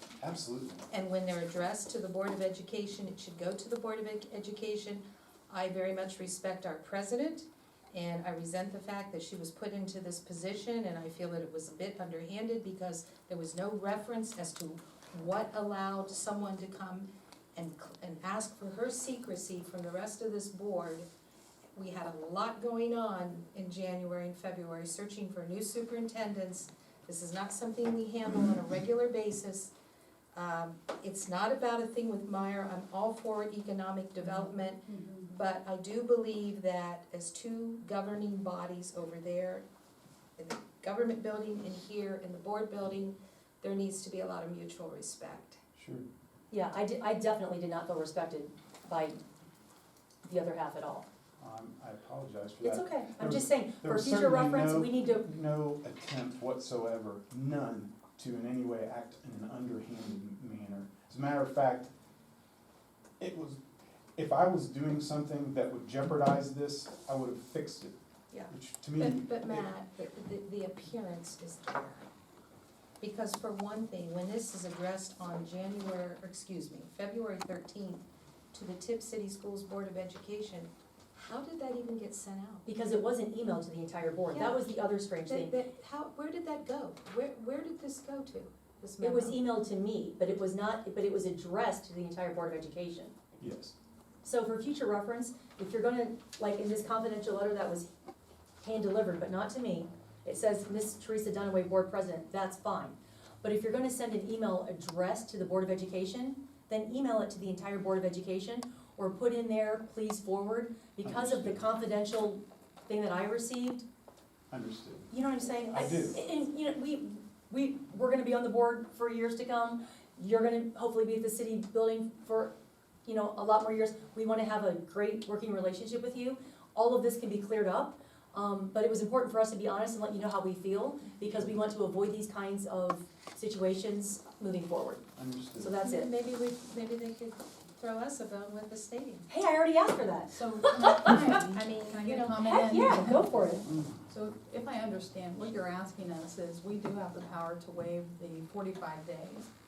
Absolutely. and when they're addressed to the Board of Education, it should go to the Board of Ed- Education. I very much respect our president, and I resent the fact that she was put into this position, and I feel that it was a bit underhanded because there was no reference as to what allowed someone to come and, cl- and ask for her secrecy from the rest of this board. We had a lot going on in January and February, searching for new superintendents. This is not something we handle on a regular basis. Um, it's not about a thing with Meyer, I'm all for economic development, but I do believe that as two governing bodies over there, in the government building and here in the board building, there needs to be a lot of mutual respect. Sure. Yeah, I did, I definitely did not feel respected by the other half at all. Um, I apologize for that. It's okay, I'm There- just saying, there for was future certainly reference, no- we need to, No attempt whatsoever, none, to in any way act in an underhanded manner. As a matter of fact, it was, if I was doing something that would jeopardize this, I would have fixed it. Yeah. Which to me. But, but it- Matt, the, the- the appearance is there. Because for one thing, when this is addressed on January, or excuse me, February thirteenth to the Tip City Schools Board of Education, how did that even get sent out? because it was an email to the entire board, Yeah. that was the other strange That, thing. that, how, where did that go? Where, where did this go to, this It was memo? emailed to me, but it was not, but it was addressed to the entire Board of Education. Yes. So for future reference, if you're gonna, like in this confidential letter that was hand-delivered, but not to me, it says, Miss Teresa Dunaway, Board President, that's fine. But if you're gonna send an email addressed to the Board of Education, then email it to the entire Board of Education, or put in there, please forward, because of the confidential thing that I received, Understood. you know what I'm saying? I do. And, you know, we, we, we're gonna be on the board for years to come, you're gonna hopefully be at the city building for, you know, a lot more years. We wanna have a great working relationship with you, all of this can be cleared up, um, but it was important for us to be honest and let you know how we feel, because we want to avoid these kinds of situations moving forward, Understood. so that's it. Maybe we, maybe they could throw us a bone with the stadium. Hey, I already asked for that, So, I mean, can I you get a know, comment in? heck, yeah, go for it. Mm. So if I understand, what you're asking us is, we do have the power to waive the forty-five days.